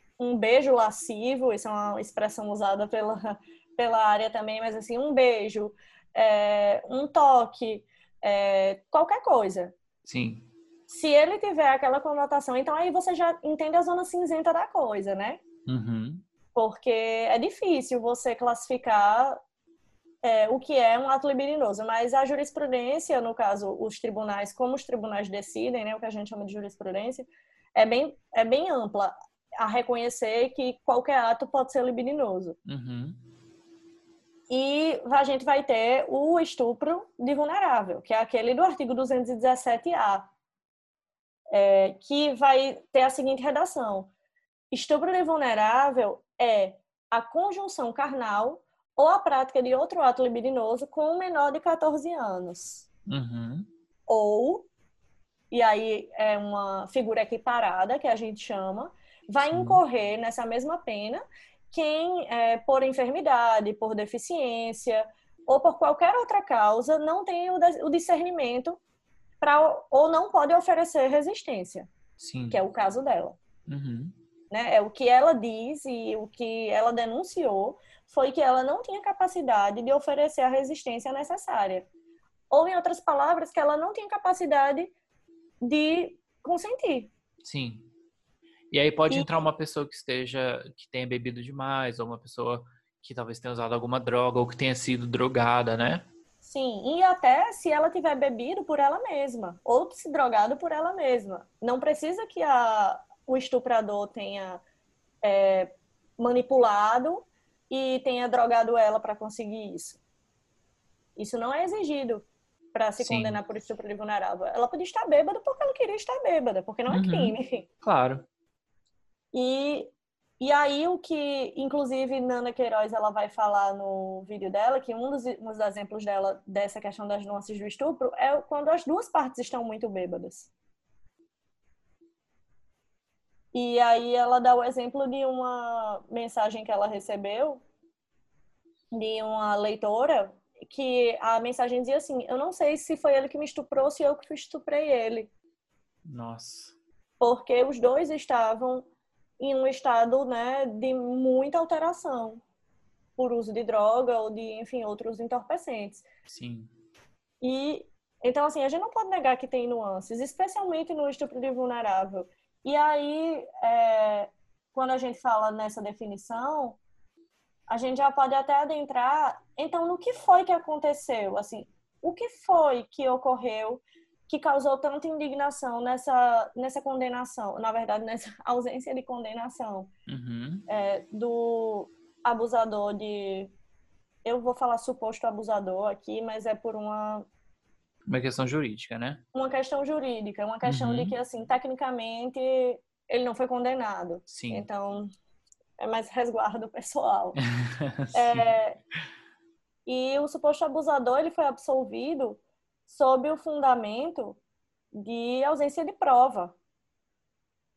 Um beijo lascivo, isso é uma expressão usada pela, pela área também, mas assim, um beijo, é, um toque, é, qualquer coisa. Sim. Se ele tiver aquela conotação, então aí você já entende a zona cinzenta da coisa, né? Uhum. Porque é difícil você classificar é, o que é um ato libidinoso, mas a jurisprudência, no caso, os tribunais, como os tribunais decidem, né, o que a gente chama de jurisprudência, é bem, é bem ampla a reconhecer que qualquer ato pode ser libidinoso. Uhum. E a gente vai ter o estupro de vulnerável, que é aquele do artigo 217-A, é, que vai ter a seguinte redação: estupro de vulnerável é a conjunção carnal ou a prática de outro ato libidinoso com um menor de 14 anos. Uhum. Ou, e aí é uma figura equiparada que a gente chama, vai incorrer nessa mesma pena quem, é, por enfermidade, por deficiência ou por qualquer outra causa, não tem o discernimento para ou não pode oferecer resistência, Sim. que é o caso dela. Uhum. Né? É o que ela diz e o que ela denunciou foi que ela não tinha capacidade de oferecer a resistência necessária. Ou, em outras palavras, que ela não tinha capacidade de consentir. Sim. E aí pode e... entrar uma pessoa que esteja, que tenha bebido demais, ou uma pessoa que talvez tenha usado alguma droga, ou que tenha sido drogada, né? Sim, e até se ela tiver bebido por ela mesma, ou se drogado por ela mesma. Não precisa que a, o estuprador tenha é, manipulado e tenha drogado ela para conseguir isso. Isso não é exigido para se Sim. condenar por estupro de vulnerável. Ela podia estar bêbada porque ela queria estar bêbada, porque não é uhum. crime. Claro. E, e aí o que, inclusive, Nana Queiroz ela vai falar no vídeo dela, que um dos, um dos exemplos dela dessa questão das nuances do estupro é quando as duas partes estão muito bêbadas. E aí ela dá o exemplo de uma mensagem que ela recebeu de uma leitora que a mensagem dizia assim: Eu não sei se foi ele que me estuprou, se eu que estuprei ele. Nossa. Porque os dois estavam em um estado né, de muita alteração por uso de droga ou de, enfim, outros entorpecentes. Sim. E então, assim, a gente não pode negar que tem nuances, especialmente no estupro de vulnerável. E aí, é, quando a gente fala nessa definição, a gente já pode até adentrar, então, no que foi que aconteceu? Assim, o que foi que ocorreu que causou tanta indignação nessa, nessa condenação, na verdade, nessa ausência de condenação uhum. é, do abusador de. Eu vou falar suposto abusador aqui, mas é por uma. Uma questão jurídica, né? Uma questão jurídica, uma questão uhum. de que, assim, tecnicamente ele não foi condenado. Sim. Então, é mais resguardo pessoal. é, e o suposto abusador, ele foi absolvido sob o fundamento de ausência de prova.